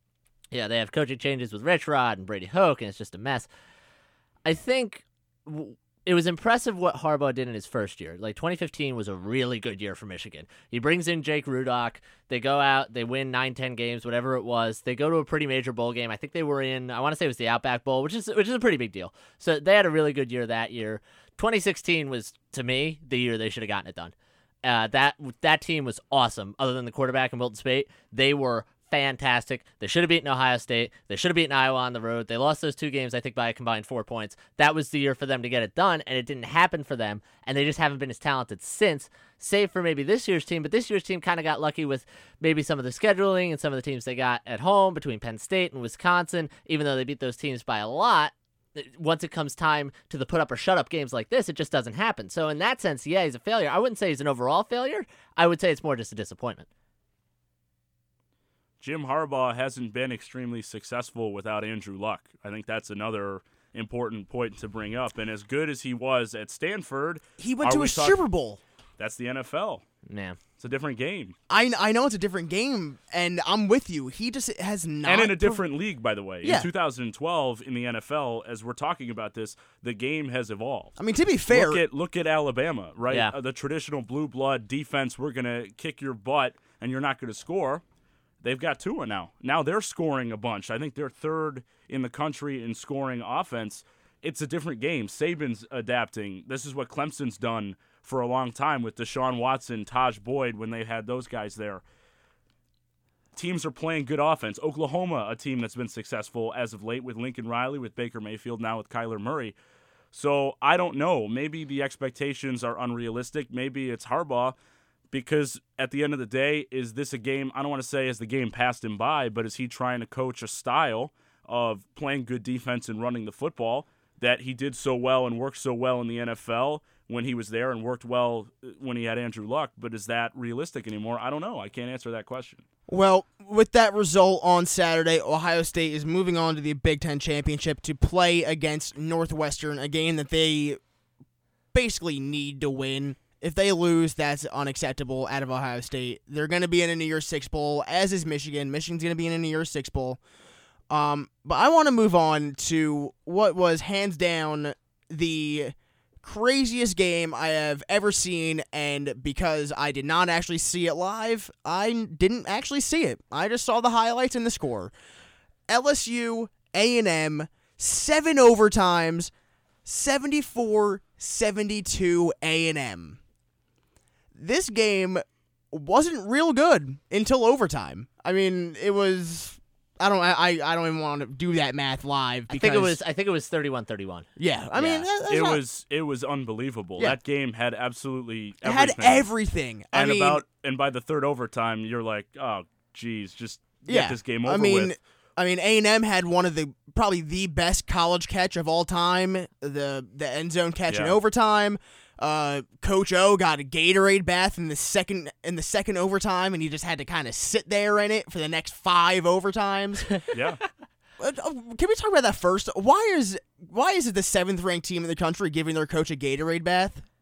yeah, they have coaching changes with Rich Rod and Brady Hoke, and it's just a mess. I think it was impressive what Harbaugh did in his first year. Like 2015 was a really good year for Michigan. He brings in Jake Rudock. They go out, they win 9, 10 games, whatever it was. They go to a pretty major bowl game. I think they were in, I want to say it was the Outback Bowl, which is which is a pretty big deal. So they had a really good year that year. 2016 was to me the year they should have gotten it done. Uh, that that team was awesome. Other than the quarterback and Wilton Speight, they were fantastic. They should have beaten Ohio State. They should have beaten Iowa on the road. They lost those two games, I think, by a combined four points. That was the year for them to get it done, and it didn't happen for them. And they just haven't been as talented since, save for maybe this year's team. But this year's team kind of got lucky with maybe some of the scheduling and some of the teams they got at home between Penn State and Wisconsin. Even though they beat those teams by a lot, once it comes time to the put up or shut up games like this, it just doesn't happen. So in that sense, yeah, he's a failure. I wouldn't say he's an overall failure. I would say it's more just a disappointment. Jim Harbaugh hasn't been extremely successful without Andrew Luck. I think that's another important point to bring up. And as good as he was at Stanford, He went to we a talk- Super Bowl. that's the NFL. Yeah. It's a different game. I, I know it's a different game, and I'm with you. He just has not. and in a per- different league, by the way. Yeah. In 2012, in the NFL, as we're talking about this, the game has evolved. I mean, to be fair, Look at look at Alabama, right? Yeah. Uh, the traditional blue blood defense. We're gonna kick your butt, and you're not gonna score. They've got Tua now. Now they're scoring a bunch. I think they're third in the country in scoring offense. It's a different game. Saban's adapting. This is what Clemson's done for a long time with Deshaun Watson, Tajh Boyd when they had those guys there. Teams are playing good offense. Oklahoma, a team that's been successful as of late with Lincoln Riley, with Baker Mayfield, now with Kyler Murray. So I don't know. Maybe the expectations are unrealistic. Maybe it's Harbaugh because at the end of the day, is this a game? I don't want to say has the game passed him by, but is he trying to coach a style of playing good defense and running the football that he did so well and worked so well in the NFL when he was there and worked well uh, when he had Andrew Luck? But is that realistic anymore? I don't know. I can't answer that question. Well, with that result on Saturday, Ohio State is moving on to the Big Ten Championship to play against Northwestern, a game that they basically need to win. If they lose, that's unacceptable out of Ohio State. They're going to be in a New Year's Six Bowl, as is Michigan. Michigan's going to be in a New Year's Six Bowl. Um, but I want to move on to what was hands down the craziest game I have ever seen, and because I did not actually see it live, I didn't actually see it. I just saw the highlights and the score. LSU A&M seven overtimes, 74-72 A&M. This game wasn't real good until overtime. I mean, it was I don't I I don't even want to do that math live I think it was I think it was 31-31. yeah. I mean, that- that's It not- was it was unbelievable. Yeah. That game had absolutely it had everything. everything. I and mean, about and by the third overtime, you're like, oh, geez, just get yeah, this game over I mean, with. I mean, A and M had one of the probably the best college catch of all time. The the end zone catch in overtime. Uh, Coach O got a Gatorade bath in the second in the second overtime, and he just had to kind of sit there in it for the next five overtimes. Yeah, Uh, uh, Can we talk about that first? Why is why is it the seventh ranked team in the country giving their coach a Gatorade bath?